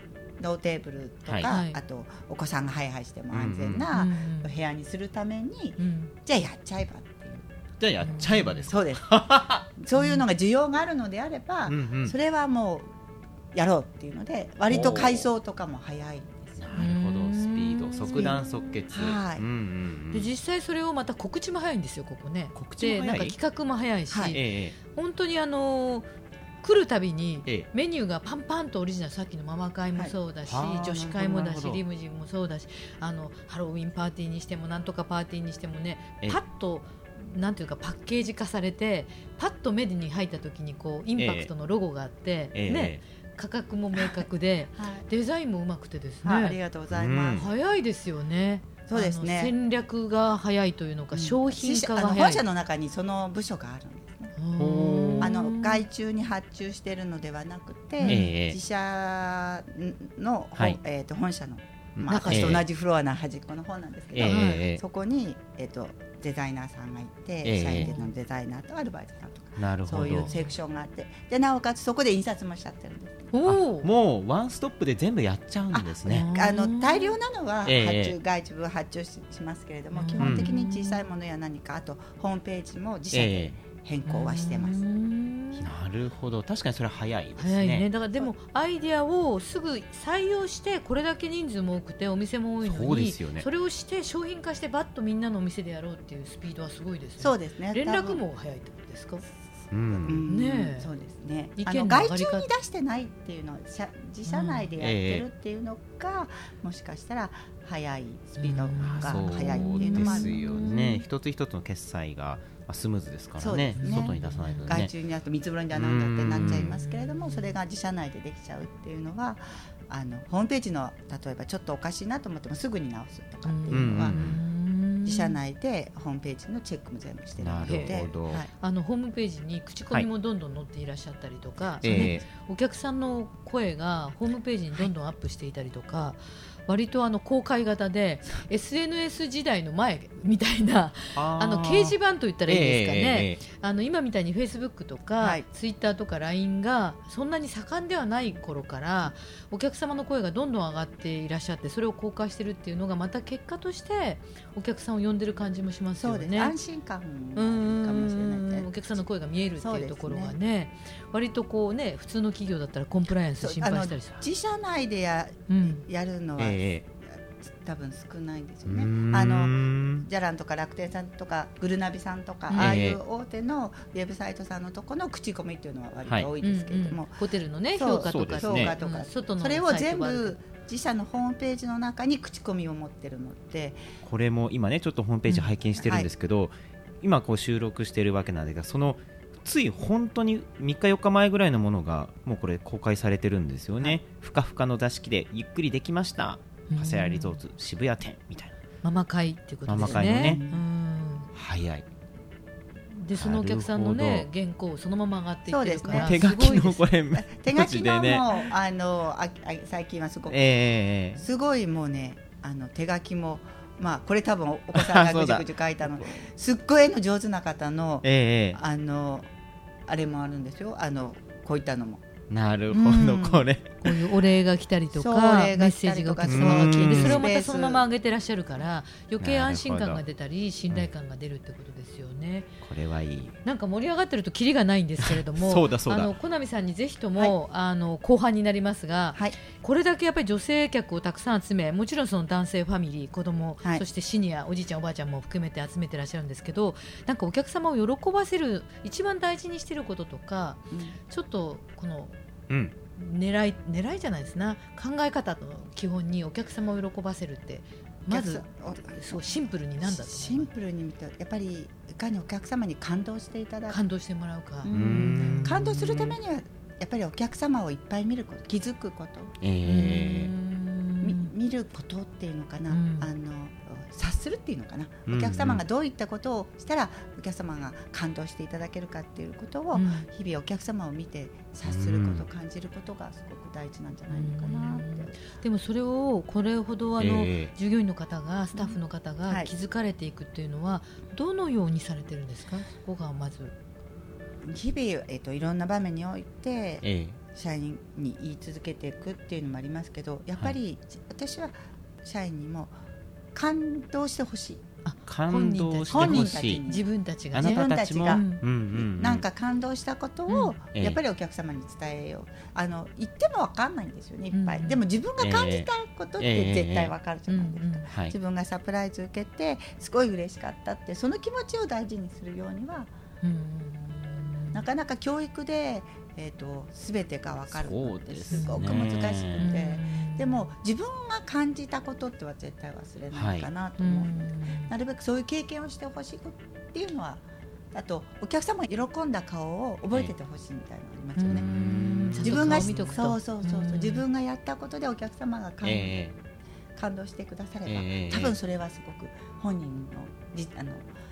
ローテーブルとか、はいあとお子さんがハイハイしても安全うなんお部屋にするために、うんじゃあやっちゃえばってじいうゃあやっちゃえばですかそうですそういうのが需要があるのであれば、うんうんそれはもうやろうっていうので割と改装とかも早いですなるほどスピード即断即決はいうんうんうでん実際それをまた告知も早いんですよここね告知も早いでなんか企画も早いし、はいええ本当にあのー来るたびにええメニューがパンパンとオリジナルさっきのママ会もそうだし、はいあー女子会もなだるほしどリムジンもそうだしあのハロウィンパーティーにしてもなんとかパーティーにしてもねええパッとなんていうかパッケージ化されてパッと目に入った時にこうインパクトのロゴがあって、ええね、価格も明確 でデザインもうまくてですね、はい、ありがとうございます、早いですよね。そうですねあの戦略が早いというのか、商品化があの早本い。社の中にその部署があるんですねうーんあの外注に発注しているのではなくて、ええ自社の、はいえー、と本社の、まあ、中私と同えじフロアの端っこの方なんですけええど、えええそこに、えー、とデザイナーさんがいて、ええ社員のデザイナーとアルバイトさんとかえなるそほういうどセクションがあってでなおかつそこで印刷もしちゃってるんです。おお。もうワンストップで全部やっちゃうんですねうんあの大量なのは発注、ええええ外注部発注ししますけれども、うん基本的に小さいものや何かあとホームページも自社でえ変更はしてます。えなるほど確かにそれは早いです早いね。ねだからでもアイディアをすぐ採用してこれだけ人数も多くてお店も多いのにそうですよねそれをして商品化してバッとみんなのお店でやろうっていうスピードはすごいですね。そうですね。連多絡分も早いってことですか。ううんんねえそうですね。意あ見のの上外がり注方に出してないっていうのは社自社内でやってるっていうのが、もしかしたら早いスピードがそう早いっていうのもあでする。よね一つ一つの決済がまあスムーズですからそうねですね外に出さないと外ね注になると三つぶりだなんだってなっちゃいますけれども、それが自社内でできちゃうっていうのは。あのホームページの例えばちょっとおかしいなと思ってもすぐに直すとかっていうのは、うんうん自自社内でホームページのチェックも全部してるのでなるほどはいあのホームページに口コミもどんどん載っていらっしゃったりとか、えねえお客さんの声がホームページにどんどんアップしていたりとか、割とあの公開型で SNS 時代の前みたいなあーあの掲示板と言ったらいいですかね、ええええあの今みたいに Facebook とかはい Twitter とか LINE がそんなに盛んではない頃からお客様の声がどんどん上がっていらっしゃってそれを公開してるっていうのがまた結果としてお客さんを呼んでる感じもしますそようです、ね安。心感うもあるかもしれないでんすお客さんの声が見えるっていうところがそうねで割とこうね普通の企業だったらコンプライアンスそう心あの配したりする。自社内でやうんやるのは、え多分少ないんですえよね。あのジャランとか楽天さんとかグルナビさんとか、うんああいう大手のウェブサイトさんのとこの口コミっていうのは割と多いですけれども、うんうんホテルのねそう評価とかそうですね評価とかうん外のそれをサイ全トがある部自社のホームページの中に口コミを持ってるのでこれも今ねちょっとホームページ拝見してるんですけど、今こう収録してるわけなんですがそのつい本当に3日4日前ぐらいのものがもうこれ公開されてるんですよね、ふかふかの座敷でゆっくりできましたうんパセラリゾーツ渋谷店みたいなママ会っていうことですね。ママ会のねうん早いでそのお客さんのなるね原稿をそのまま上がっていってるかいやら手書きすごのいですこれ手書マきジのも、でねあのああ最近はすごく、ええええええすごいもうねあの手書きもまあこれ多分お子さんがそうぐじだゅぐじゅ書いたのすっごい絵の上手な方のえええあのあれもあるんですよあのこういったのも。えなるほどうんこれこういうお礼が来たりとそうかおメ礼ッがセー来たジりがと来かてでうんそれをまたそのまま上げてらっしゃるから余計安心感が出たり信頼感が出るってことですよね。これはいいなんか盛り上がってるとキリがないんですけれども そうだそうだあのコナミさんにぜひとも、あの後半になりますが、はいこれだけやっぱり女性客をたくさん集めもちろんその男性ファミリー子供、はいそしてシニアおじいちゃんおばあちゃんも含めて集めてらっしゃるんですけどなんかお客様を喜ばせる一番大事にしてることとかうんちょっとこのうん狙い狙いじゃないですな考え方の基本にお客様を喜ばせるってまずお客さんそうシンプルになんだと思シンプルに見たやっぱりいかにお客様に感動していただうく感動してもらうか、ううんん感動するためにはやっぱりお客様をいっぱい見ること気づくこと、えみみ見ることっていうのかな、うんあの察するっていうのかな、うんお客様がどういったことをしたらお客様が感動していただけるかっていうことを、うん日々お客様を見て察すること、うん感じることがすごく大事なんじゃないのかなって、でもそれをこれほどあーの、え従業員の方がスタッフの方うんはがい気づかれていくっていうのはどのようにされてるんですかそこがまず、日々、えっといろんな場面においーてえ社員に言い続けていくっていうのもありますけどやっぱり、じ私は社員にも感動してほしい、ー感動して本ほ人たちしいうん自分たちがあなねたたちも自分たちがうんうんうんなんか感動したことを、うんやっぱりお客様に伝えよう、あの言っても分かんないんですよねいっぱい、うんでも自分が感じたことっええて絶対分かるじゃないですか、うんうんはい自分がサプライズ受けてすごい嬉しかったってその気持ちを大事にするようにはうんなかなか教育で、えー、と全てが分かるのってすごくそう難ですねしくてうんで,、も自分が感じたことっては絶対忘れないかなと思う、なるべくそういう経験をしてほしいっていうのはあとお客様喜んだ顔を覚えててほしいみたいなのありますよね。うんちゃん自分がちゃんと顔見とくとそうそうそうそう、うん自分がやったことでお客様が感,、え感動してくだされば、ええ多分それはすごく本人のじあの